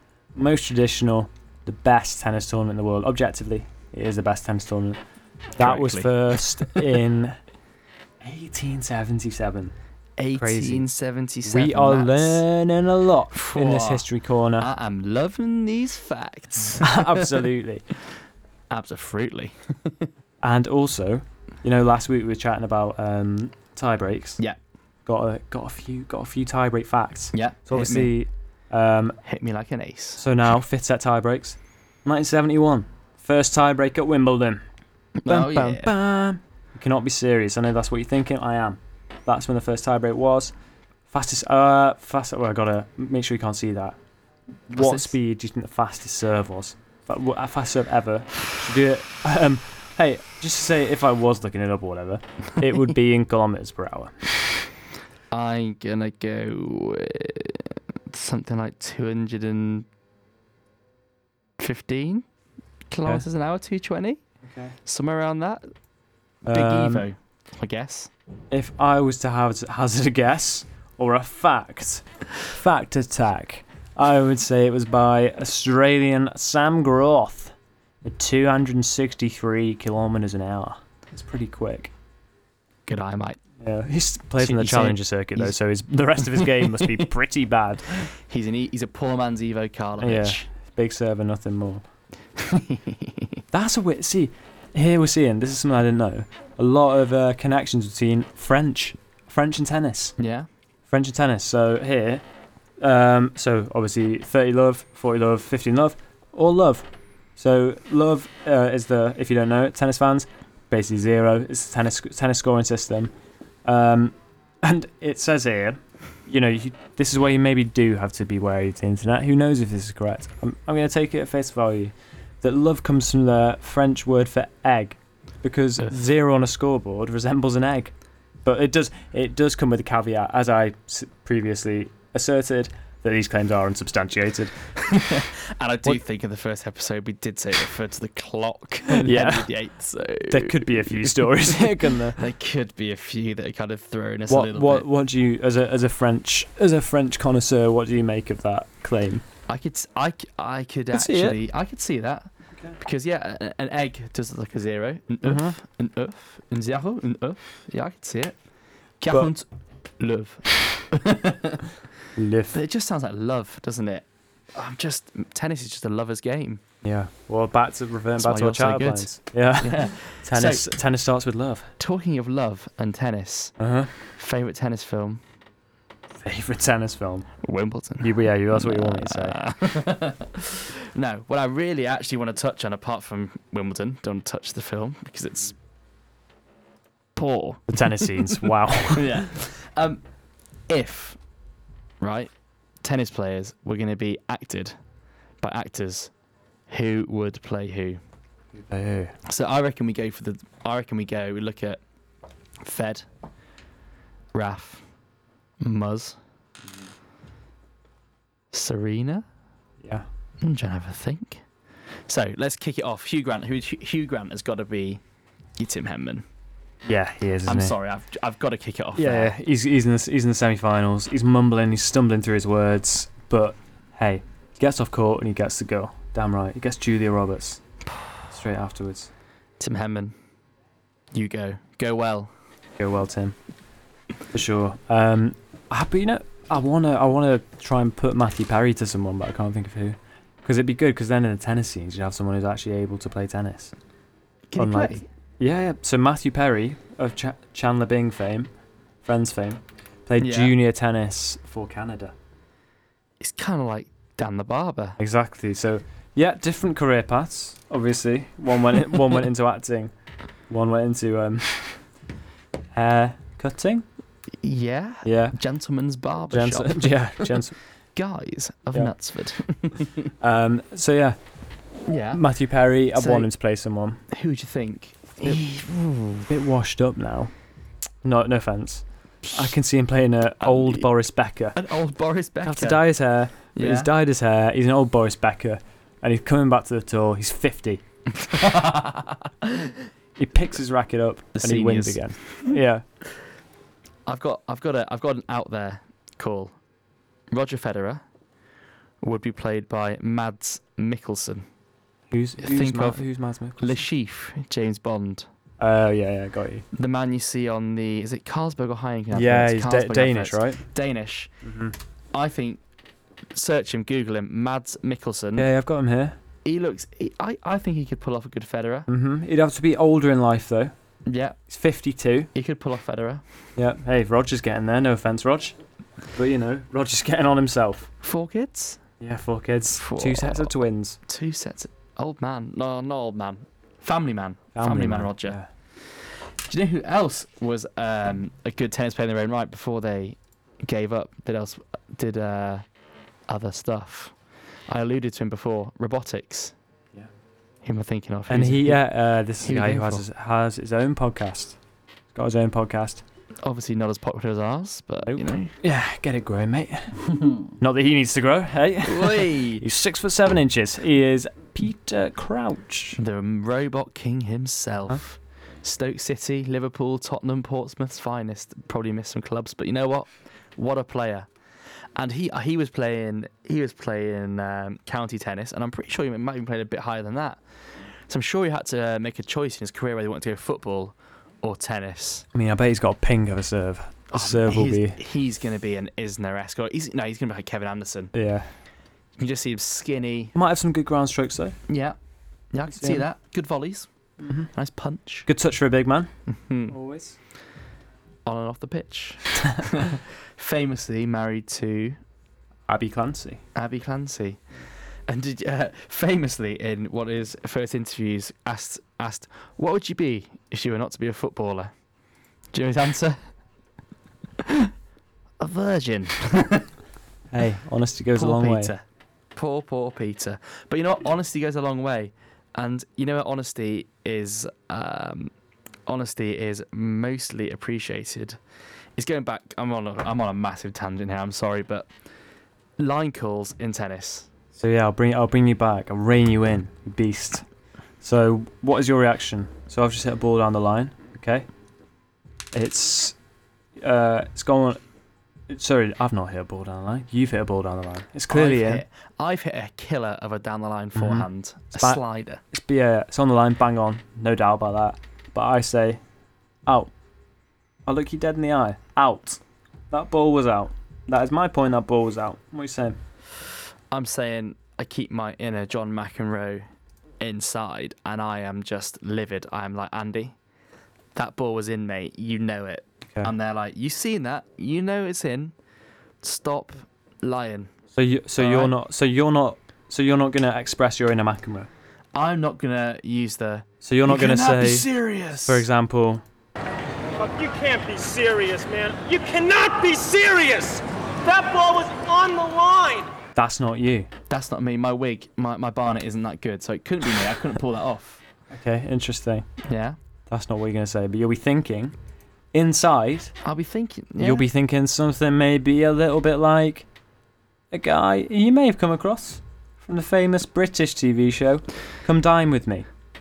most traditional, the best tennis tournament in the world. Objectively, it is the best tennis tournament. That was Correctly. first in 1877. 1877. We are that's- learning a lot in this Phew. history corner. I am loving these facts. Absolutely. Absolutely. And also, you know, last week we were chatting about um, tie breaks. Yeah. Got a got a few got a few tie break facts. Yeah. So hit me- obviously, um, hit me like an ace. so now fifth set tie breaks, 1971, first tie break at Wimbledon. Bum, oh bum, yeah. bum. You cannot be serious. I know that's what you're thinking. I am. That's when the first tie break was. Fastest. Uh, fast. Well, I gotta make sure you can't see that. What Fastest? speed do you think the fastest serve was? Fa- wha- uh, Fast serve ever. Should do it. Um, hey, just to say, if I was looking it up or whatever, it would be in kilometers per hour. I'm gonna go with something like 215 kilometers an hour, 220, Okay. somewhere around that. Big Um, Evo, I guess. If I was to have hazard a guess or a fact, fact attack, I would say it was by Australian Sam Groth at 263 kilometers an hour. It's pretty quick. Good eye, mate. Yeah, he's played in the He's saying- Challenger circuit though, he's- so his, the rest of his game must be pretty bad. He's an e- he's a poor man's Evo Karlovich. Big server, nothing more. That's a wit. See, here we're seeing this is something I didn't know. A lot of uh, connections between French, French and tennis. Yeah. French and tennis. So here, um, so obviously 30 love, 40 love, 15 love, all love. So love uh, is the if you don't know it, tennis fans, basically zero. It's the tennis tennis scoring system, um, and it says here, you know, you, this is where you maybe do have to be wary of the internet. Who knows if this is correct? I'm, I'm going to take it at face value that love comes from the French word for egg, because Yes. zero on a scoreboard resembles an egg. But it does it does come with a caveat, as I s- previously asserted, that these claims are unsubstantiated. And I do What- think in the first episode we did say it referred to the clock. Yeah. Henry VIII, so There could be a few stories here, can there? there could be a few that are kind of thrown us a What little what bit. what do you as a as a French as a French connoisseur? What do you make of that claim? I could, s- I, c- I could Could see it. actually, I could see that. Okay. Because yeah, a- a- an egg does look like a zero, an Mhm. oeuf, an oeuf, an zero, an oeuf. Yeah, I could see it. Quarante love. Live. But it just sounds like love, doesn't it? I'm just tennis is just a lover's game. Yeah. Well, back to referring That's back why to our you're so child good. lines. Yeah. Yeah. tennis. tennis starts with love. Talking of love and tennis, Uh huh. favorite tennis film Favorite tennis film. Wimbledon. You, yeah, you. That's what you want me to say. to say. no, what I really actually want to touch on, apart from Wimbledon, don't touch the film because it's poor. The tennis scenes. Wow. yeah. Um, if, right, tennis players were going to be acted by actors, who would play who? So I reckon we go for the. I reckon we go. We look at Fed, Raf, Muzz, Serena. Yeah. I'm trying to have a think. So let's kick it off. Hugh Grant. Who, Hugh Grant has got to be your Tim Henman. Yeah. He is. Isn't I'm he? sorry. I've I've got to kick it off. Yeah, there. yeah. He's, he's in the he's in the semi-finals. He's mumbling, he's stumbling through his words, but hey, he gets off court and he gets the goal. Damn right, he gets Julia Roberts straight afterwards. Tim Henman. You go. Go well. Go well, Tim, for sure. Um, ah, but you know, I wanna I wanna try and put Matthew Perry to someone, but I can't think of who. Because it'd be good, because then in the tennis scenes, you'd have someone who's actually able to play tennis. Can you Unlike- play? Yeah, yeah. So Matthew Perry of Ch- Chandler Bing fame, Friends fame, played Yeah. junior tennis for Canada. It's kind of like Dan the Barber. Exactly. So yeah, different career paths. Obviously, one went one went into acting, one went into um, hair cutting. Yeah. Yeah, Gentleman's Barber Shop. gents. Yeah, gents. Guys of Yeah. Knutsford. Um, so yeah, Yeah. Matthew Perry. I So- want him to play someone. Who would you think? Yep. A bit washed up now. No, no offense. I can see him playing a old Boris Becker. An old Boris Becker. Have to dye his hair. But He's dyed his hair. He's an old Boris Becker, and he's coming back to the tour. He's fifty. He picks his racket up and he wins again. seniors. Yeah. I've got, I've got a, I've got an out there call. Roger Federer would be played by Mads Mikkelsen, Who's, who's Think Ma- of- who's Mads Le Chiffre, James Bond, Oh yeah, yeah, got you. the man you see on the, is it Carlsberg or Heineken? yeah, It's he's Carlsberg da- Danish, adverts. right? Danish. Mm-hmm. I think. Search him, Google him, Mads Mikkelsen. Yeah, yeah, I've got him here. He looks. He, I, I think he could pull off a good Federer. hmm He'd have to be older in life though. Yeah, He's fifty-two. he could pull off Federer. Yeah. Hey, Roger's getting there. No offense, Rog, but you know, Roger's getting on himself. Four kids. Yeah, four kids, two Four. sets of twins. Two sets. of- Old man. No, not old man. Family man. Family, man, Roger. Do you know who else was um, a good tennis player in their own right before they gave up? That else did uh, other stuff. I alluded to him before. Robotics. Yeah. Who am I thinking of? And Who's- he, yeah, uh, this is who a guy we who going has for? his, has his own podcast. He's got his own podcast. obviously not as popular as ours, but you know. Yeah, get it growing, mate. Not that he needs to grow, hey? He's six foot seven inches. He is Peter Crouch. The robot king himself. Stoke City, Liverpool, Tottenham, Portsmouth's finest. Probably missed some clubs, but you know what? What a player! And he uh, he was playing he was playing um, county tennis, and I'm pretty sure he might even played a bit higher than that. So I'm sure he had to uh, make a choice in his career whether he wanted to go football or tennis. Um, I mean, I bet he's got a ping of a serve. The serve will he's, be. he's going to be an Isner-esque. Or he's, no, he's going to be like Kevin Anderson. Yeah. You can just see him skinny. He might have some good ground strokes, though. Yeah, yeah, I can see Yeah. that. Good volleys, Mm-hmm. nice punch. Good touch for a big man. Hmm. Always. on and off the pitch. Famously married to Abby Clancy. Abby Clancy, and did, uh, famously in one of his first interviews asked asked, "What would you be if you were not to be a footballer?" Do you know his answer? a virgin. Hey, honesty goes poor a long Peter. way. Poor, poor Peter. But you know what? Honesty goes a long way, and you know what? Honesty is um, honesty is mostly appreciated. It's going back. I'm on. A, I'm on a massive tangent here. I'm sorry, but line calls in tennis. So yeah, I'll bring I'll bring you back. I'll rein you in, you beast. So what is your reaction? So I've just hit a ball down the line. Okay. It's uh, it's gone. Sorry, I've not hit a ball down the line. You've hit a ball down the line. It's clearly I've in. hit, I've hit a killer of a down the line forehand, a Spa- slider. It's be uh, it's on the line, bang on, no doubt about that. But I say, out. I look you dead in the eye. Out. That ball was out. That is my point. That ball was out. What are you saying? I'm saying I keep my inner John McEnroe inside, and I am just livid. I am like Andy, that ball was in, mate. You know it. Okay. And they're like, "You seen that? You know it's in. Stop lying. So you so All you're right. not so you're not so you're not gonna express your inner McEnroe. I'm not gonna use the. So you're not "You gonna cannot be say, serious. for example, Fuck, you can't be serious, man. You cannot be serious! That ball was on the line! that's not you. That's not me. My wig, my my barnet isn't that good, so it couldn't be me. I couldn't pull that off. Okay, interesting. Yeah. That's not what you're gonna say. But you'll be thinking, inside, I'll be thinking. yeah. you'll be thinking something maybe a little bit like a guy you may have come across from the famous British TV show, Come Dine With Me.